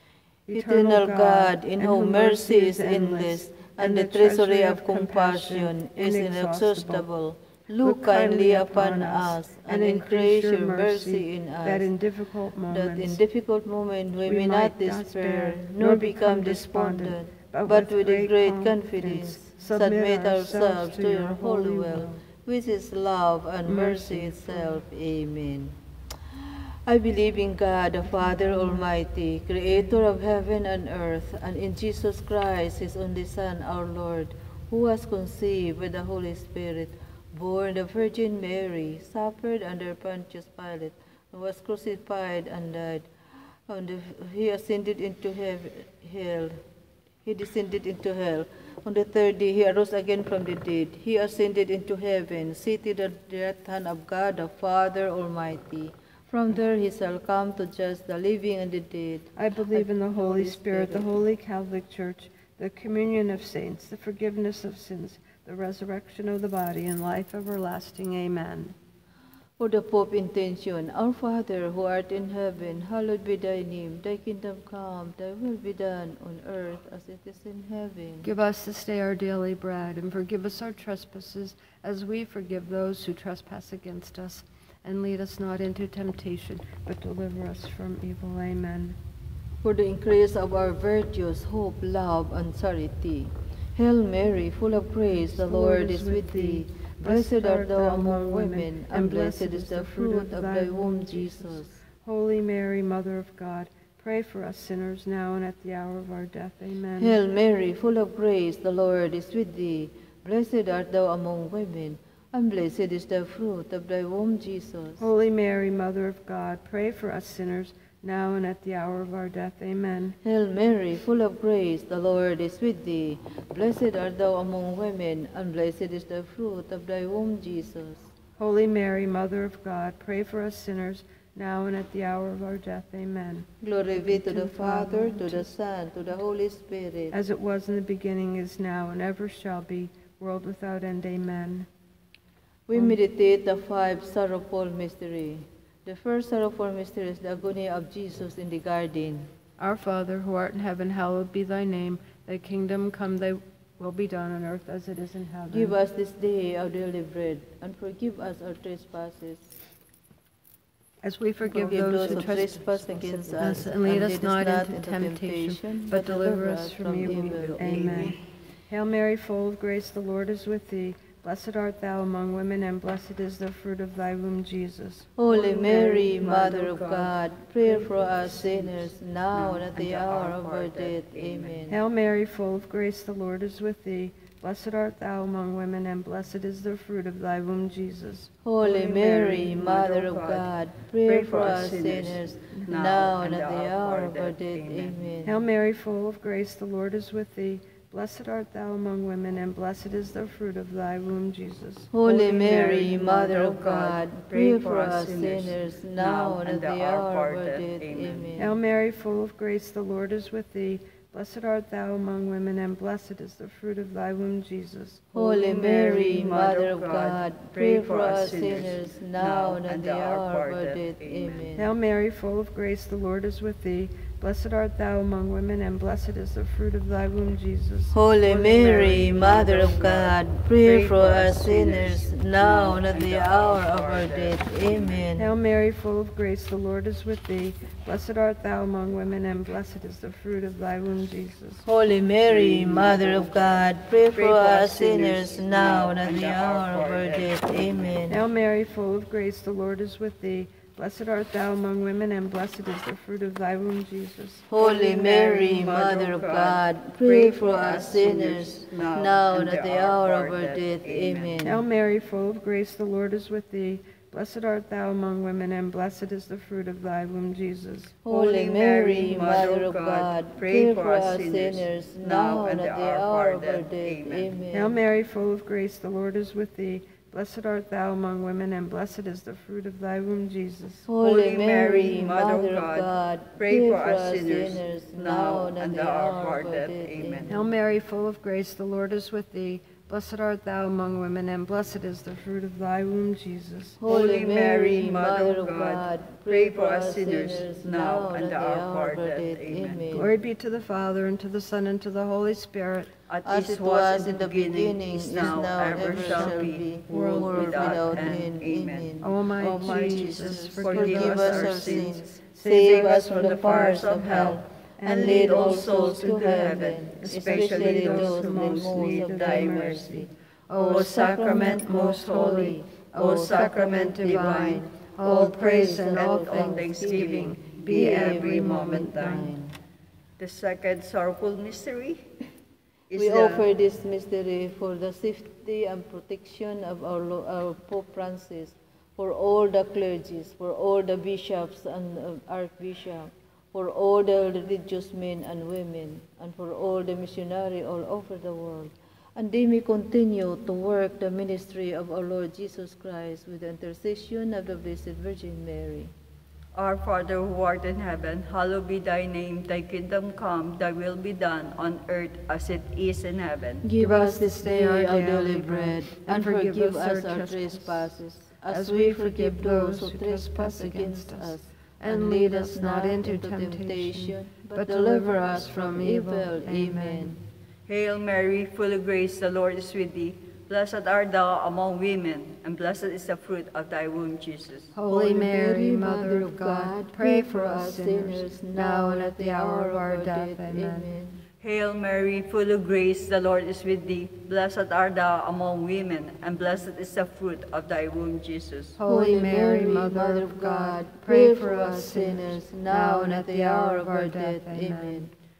Eternal God, in whom mercy is endless, and the treasury of compassion is inexhaustible, look kindly upon us and increase your mercy in that us, in difficult that in difficult moments we may not despair nor become despondent, but with a great confidence submit ourselves to your holy will, which is love and mercy Mercy. itself. Amen. I believe in God, the Father Almighty, creator of heaven and earth, and in Jesus Christ, his only Son, our Lord, who was conceived by the Holy Spirit, born of Virgin Mary, suffered under Pontius Pilate, and was crucified and died. And the- he ascended into hell. He descended into hell. On the third day, he arose again from the dead. He ascended into heaven, seated at the right hand of God, the Father Almighty. From there he shall come to judge the living and the dead. I believe in the Holy Spirit, the Holy Catholic Church, the communion of saints, the forgiveness of sins, the resurrection of the body, and life everlasting. Amen. For the Pope intention, Our Father who art in heaven, hallowed be thy name. Thy kingdom come, thy will be done on earth as it is in heaven. Give us this day our daily bread, and forgive us our trespasses, as we forgive those who trespass against us. And lead us not into temptation, but deliver us from evil. Amen. for the increase of our virtues, hope, love, and charity. Hail Mary, full of grace, the Lord is with thee. Blessed art thou among women, and blessed is the fruit of thy womb, Jesus. Holy Mary, Mother of God, pray for us sinners now and at the hour of our death. Amen. Hail Mary, full of grace, the Lord is with thee. Blessed art thou among women, and blessed is the fruit of thy womb, Jesus. Holy Mary, Mother of God, pray for us sinners now and at the hour of our death. Amen. Hail Mary, full of grace, the Lord is with thee. Blessed art thou among women, and blessed is the fruit of thy womb, Jesus. Holy Mary, Mother of God, pray for us sinners now and at the hour of our death. Amen. Glory be to the Father, to the Son, to the Holy Spirit. As it was in the beginning, is now, and ever shall be, world without end. Amen. We um, meditate the five sorrowful mystery. The first sorrowful mystery is the agony of Jesus in the garden. Our Father, who art in heaven, hallowed be thy name. Thy kingdom come, thy will be done on earth as it is in heaven. Give us this day our daily bread, and forgive us our trespasses. As we forgive Forgive those who trespass against us, us, and lead us not into temptation, but deliver us from evil. Amen. Hail Mary, full of grace, the Lord is with thee. Blessed art thou among women, and blessed is the fruit of thy womb, Jesus. Holy Mary, Mother of God, pray for us sinners, now and at the hour of our death. Amen. Hail Mary, full of grace, the Lord is with thee. Blessed art thou among women, and blessed is the fruit of thy womb, Jesus. Holy Mary, Mother of God, pray for us sinners, now and at the hour of our death. Amen. Hail Mary, full of grace, the Lord is with thee. Blessed art thou among women, and blessed is the fruit of thy womb, Jesus. Holy Mary, Mother of God, pray for us sinners, now and at the hour of our death. Amen. Hail Mary, full of grace, the Lord is with thee. Blessed art thou among women, and blessed is the fruit of thy womb, Jesus. Holy Mary, Mother of God, pray for us sinners, now and at the hour of our death. Amen. Hail Mary, full of grace, the Lord is with thee. Blessed art thou among women, and blessed is the fruit of thy womb, Jesus. Holy Mary, Mother of God, pray for us sinners, now and at the hour of our death. Amen. Hail Mary, full of grace, the Lord is with thee. Blessed art thou among women, and blessed is the fruit of thy womb, Jesus. Holy Mary, Mother of God, pray for us sinners, now and at the hour of our death. Amen. Hail Mary, full of grace, the Lord is with thee. Blessed art thou among women, and blessed is the fruit of thy womb, Jesus. Holy Mary, Mother of God, pray for us sinners, now and at the hour of our death. Amen. Hail Mary, full of grace, the Lord is with thee. Blessed art thou among women, and blessed is the fruit of thy womb, Jesus. Holy Mary, Mother of God, pray for us sinners, now and at the hour of our death. Amen. Hail Mary, full of grace, the Lord is with thee. Blessed art thou among women, and blessed is the fruit of thy womb, Jesus. Holy Mary, Mother of God, pray for us sinners, now and at the hour of our death. Amen. Hail Mary, full of grace, the Lord is with thee. Blessed art thou among women, and blessed is the fruit of thy womb, Jesus. Holy Mary, Mother of God, pray for us sinners, now and at the hour of our death. Amen. Glory be to the Father, and to the Son, and to the Holy Spirit. As it was in the beginning, is now, and ever shall be, world without end. Amen. O oh, my O my Jesus, forgive us our sins, save us from the fires of hell, and lead all souls to heaven, especially those who most need thy mercy. O sacrament most holy, O sacrament divine, all praise and all thanksgiving be every moment thine. The second sorrowful mystery We offer this mystery for the safety and protection of our, our Pope Francis, for all the clergies, for all the bishops and uh, archbishop, for all the religious men and women, and for all the missionary all over the world. And they may continue to work the ministry of our Lord Jesus Christ with the intercession of the Blessed Virgin Mary. Our Father who art in heaven, hallowed be thy name, thy kingdom come, thy will be done on earth as it is in heaven. Give us this day our daily bread, and forgive us our trespasses, as we forgive those who trespass against us. And lead us not into temptation, but deliver us from evil. Amen. Hail Mary, full of grace, the Lord is with thee. Blessed art thou among women, and blessed is the fruit of thy womb, Jesus. Holy Mary, Mother of God, pray for us sinners, now and at the hour of our death. Amen. Hail Mary, full of grace, the Lord is with thee. Blessed art thou among women, and blessed is the fruit of thy womb, Jesus. Holy Mary, Mother of God, pray for us sinners, now and at the hour of our death. Amen.